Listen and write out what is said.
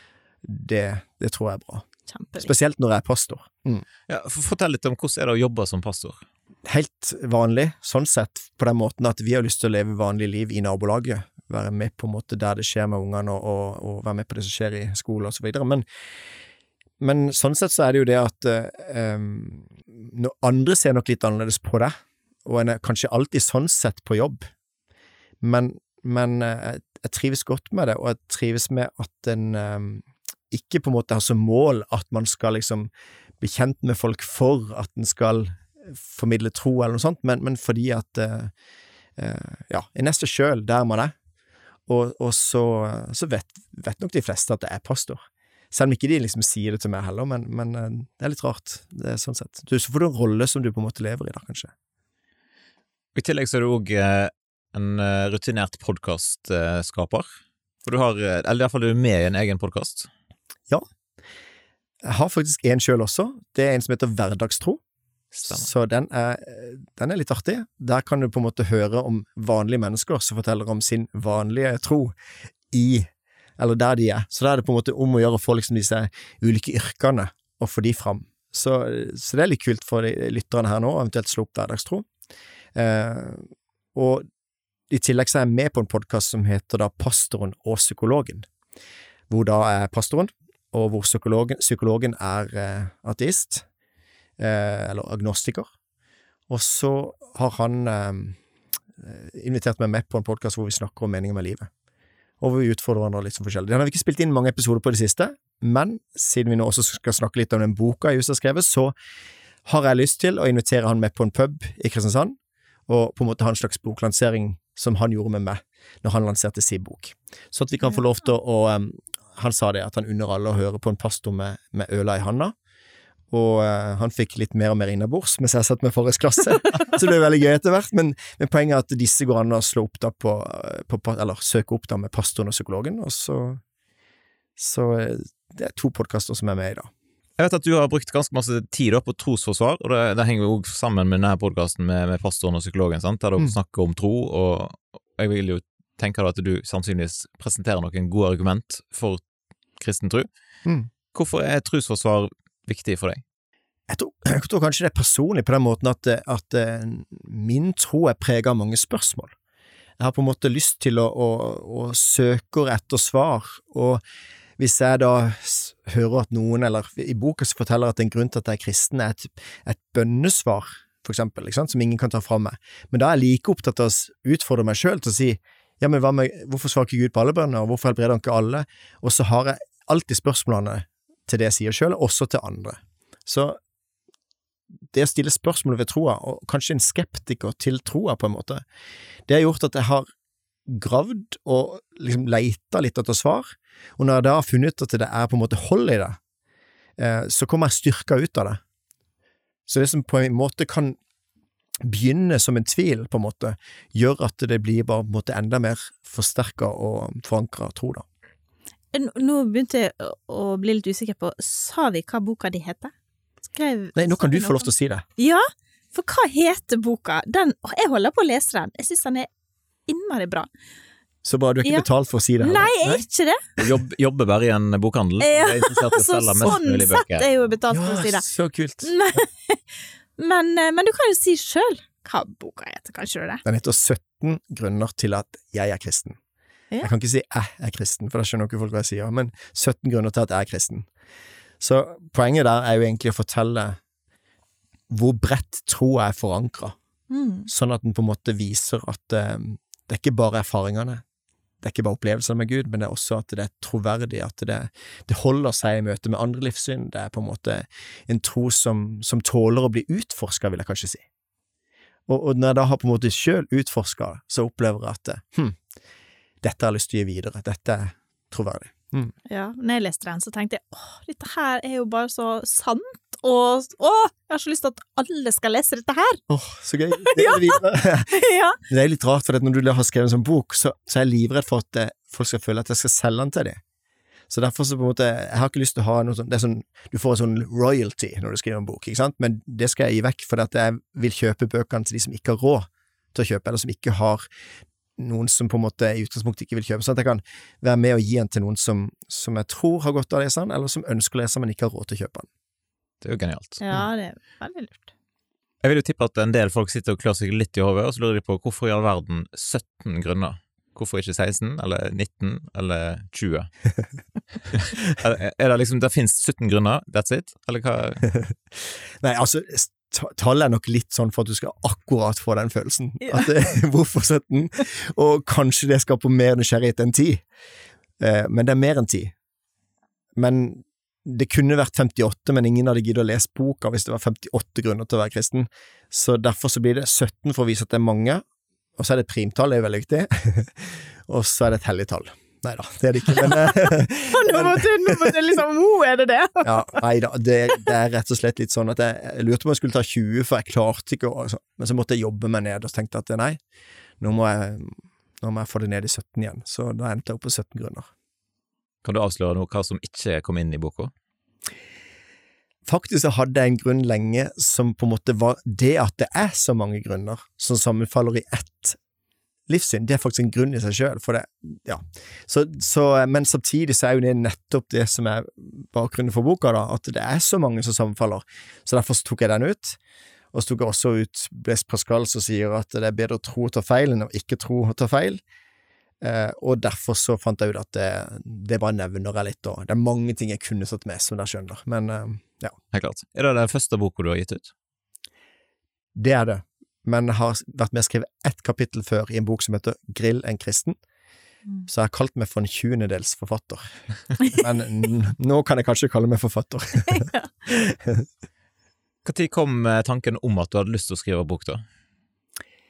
det, det tror jeg er bra. Kjempeviktig. Spesielt når jeg er pastor. Mm. Ja, fortell litt om hvordan er det å jobbe som pastor? Helt vanlig, sånn sett, på den måten at vi har lyst til å leve vanlig liv i nabolaget være med på en måte der det skjer med ungene, og, og, og, være med på det som skjer i skole videre. Men, men sånn sett så er det jo det at eh, når andre ser nok litt annerledes på det, og en er kanskje alltid sånn sett på jobb, men, men uh, jeg trives godt med det, og jeg trives med at en um, ikke på en måte har som mål at man skal liksom bli kjent med folk for at en skal formidle tro eller noe sånt, men, men fordi at uh, uh, ja, i neste sjøl, der man er. Og, og så, så vet, vet nok de fleste at det er pastor. Selv om ikke de liksom sier det til meg heller, men, men eh, det er litt rart. Det er sånn sett. Du, så får du en rolle som du på en måte lever i, da, kanskje. I tillegg så er du òg en eh, rutinert podkastskaper. For du har, eh, eller iallfall du er med i en egen podkast. Jeg har faktisk en sjøl også. Det er en som heter Hverdagstro. Så den er, den er litt artig. Der kan du på en måte høre om vanlige mennesker som forteller om sin vanlige tro i eller der de er. Så da er det på en måte om å gjøre å få liksom disse ulike yrkene, og få de fram. Så, så det er litt kult for de lytterne her nå, eventuelt slå opp hverdagstro. Eh, og i tillegg så er jeg med på en podkast som heter da Pastoren og psykologen, hvor da er pastoren, og hvor psykologen, psykologen er eh, ateist, eh, eller agnostiker. Og så har han eh, invitert meg med på en podkast hvor vi snakker om meningen med livet. Og hvor vi utfordrer hverandre litt sånn forskjellig. Den har vi ikke spilt inn mange episoder på det siste, men siden vi nå også skal snakke litt om den boka jeg just har skrevet, så har jeg lyst til å invitere han med på en pub i Kristiansand, og på en måte ha en slags boklansering som han gjorde med meg når han lanserte sin bok. Så at vi kan få lov til å um, Han sa det, at han unner alle å høre på en pastor med, med øla i handa. Og uh, han fikk litt mer og mer innabords mens jeg satt med forrige klasse, så det ble veldig gøy etter hvert. Men, men, poenget er at disse går an å slå opp da på, på Eller søke opp da med pastoren og psykologen, og så Så uh, det er to podkaster som er med i dag. Jeg vet at du har brukt ganske masse tid på trosforsvar, og det, det henger jo sammen med denne podkasten med, med, pastoren og psykologen, sant? der dere mm. snakker om tro, og jeg vil jo tenke at du sannsynligvis presenterer noen gode argument for kristen tro. Mm. Hvorfor er trosforsvar viktig for deg? Jeg tror, jeg tror, kanskje det er personlig på den måten at, at eh, min tro er preget av mange spørsmål. Jeg har på en måte lyst til å, å, å søke etter svar, og hvis jeg da hører at noen, eller i boka så forteller at en grunn til at jeg er kristen, er et, et bønnesvar, for eksempel, som ingen kan ta fra meg, men da er jeg like opptatt av å utfordre meg sjøl til å si ja, men med, hvorfor svarer ikke Gud på alle bønner, hvorfor helbreder han ikke alle? Og så har jeg alltid spørsmålene til det jeg sier sjøl, også til andre. Så det å stille spørsmål ved troa, og kanskje en skeptiker til troa, på en måte, det har gjort at jeg har gravd og liksom leita litt etter svar, og når jeg da har funnet ut at det er på en måte hold i det, eh, så kommer jeg styrka ut av det. Så det som på en måte kan begynne som en tvil, på en måte, gjør at det blir bare på en måte enda mer forsterka og forankra tro, da. Nå begynte jeg å bli litt usikker på, sa vi hva boka di heter? Skrev, Nei, nå kan du få lov til å si det. Ja, for hva heter boka? Den, jeg holder på å lese den, jeg synes den er innmari bra. Så bra, du har ikke ja. betalt for å si det? Eller? Nei, jeg er ikke det. Du jobb, jobber bare i en bokhandel? Ja, så sånn sett er jeg jo betalt for å si det. Ja, så kult. men, eh, men, du kan jo si sjøl hva boka heter, kanskje du det? Den heter 17 grunner til at jeg er kristen. Ja. Jeg kan ikke si 'jeg er kristen', for da skjønner ikke folk hva jeg sier, men 17 grunner til at jeg er kristen. Så poenget der er jo egentlig å fortelle hvor bredt troa er forankra, mm. sånn at den på en måte viser at um, det er ikke bare erfaringene, det er ikke bare opplevelser med Gud, men det er også at det er troverdig, at det, det holder seg i møte med andre livssyn, det er på en måte en tro som, som tåler å bli utforska, vil jeg kanskje si. Og, og, når jeg da har på en måte sjøl utforska, så opplever jeg at hm, dette har jeg lyst til å gi videre, dette er troverdig. Mm. Ja, når jeg leste den, så tenkte jeg åh, dette her er jo bare så sant, og åh, jeg har så lyst til at alle skal lese dette her! Åh, så gøy! Det er, ja. det er litt rart, for når du har skrevet en sånn bok, så, så er jeg livredd for at eh, folk skal føle at jeg skal selge den til dem. Så derfor så på en måte, jeg har ikke lyst til å ha noe sånt, det sånn, du får en sånn royalty når du skriver en bok, ikke sant, men det skal jeg gi vekk, for at jeg vil kjøpe bøkene til de som ikke har råd til å kjøpe, eller som ikke har noen som på en måte i utgangspunktet ikke vil kjøpe, sånn at jeg kan være med og gi den til noen som, som jeg tror har godt av å lese den, eller som ønsker å lese den, men ikke har råd til å kjøpe den. Det er jo genialt. Ja, det er veldig lurt. Jeg vil jo tippe at en del folk sitter og klør seg litt i hodet, og så lurer de på hvorfor i all verden 17 grunner? Hvorfor ikke 16, eller 19, eller 20? er det liksom, det finnes 17 grunner, that's it, eller hva? Nei, altså, tallet er nok litt sånn for at du skal akkurat få den følelsen. Ja. At det, hvorfor 17? Og kanskje det skaper mer nysgjerrighet enn 10. Eh, men det er mer enn 10. Men det kunne vært 58, men ingen hadde giddet å lese boka hvis det var 58 grunner til å være kristen. Så derfor så blir det 17 for å vise at det er mange, Og så er det et primtall, det er veldig viktig. og så er det et helligtall. Nei da, det er det ikke, men eh, nå måtte, du liksom oh, er det det? ja, Nei da, det, det er rett og slett litt sånn at jeg, jeg lurte på om jeg skulle ta 20, for jeg klarte ikke å altså, Men så måtte jeg jobbe meg ned, og tenkte at nei, nå må jeg, nå må jeg få det ned i 17 igjen. Så da endte jeg opp på 17 grunner. Kan du avsløre noe hva som ikke kom inn i boka? Faktisk så hadde jeg en grunn lenge som på en måte var det at det er så mange grunner som sammenfaller i ett livssyn. Det er faktisk en grunn i seg sjøl, ja. Så, så, men samtidig så er jo det nettopp det som er bakgrunnen for boka, da, at det er så mange som sammenfaller. Så derfor tok jeg den ut. Og så tok jeg også ut Blaise Pascal som sier at det er bedre å tro og ta feil enn å ikke tro og ta feil. Eh, og derfor så fant jeg ut at det, det bare nevner jeg litt, og det er mange ting jeg kunne satt med, som dere skjønner, men eh, ja. Helt klart. Er det den første boka du har gitt ut? Det er det men jeg har vært med å skrive ett kapittel før i en bok som heter Grill en kristen. Mm. Så jeg har kalt meg for en tjuendedels forfatter. Men nå kan jeg kanskje kalle meg forfatter. Når kom eh, tanken om at du hadde lyst til å skrive bok, da?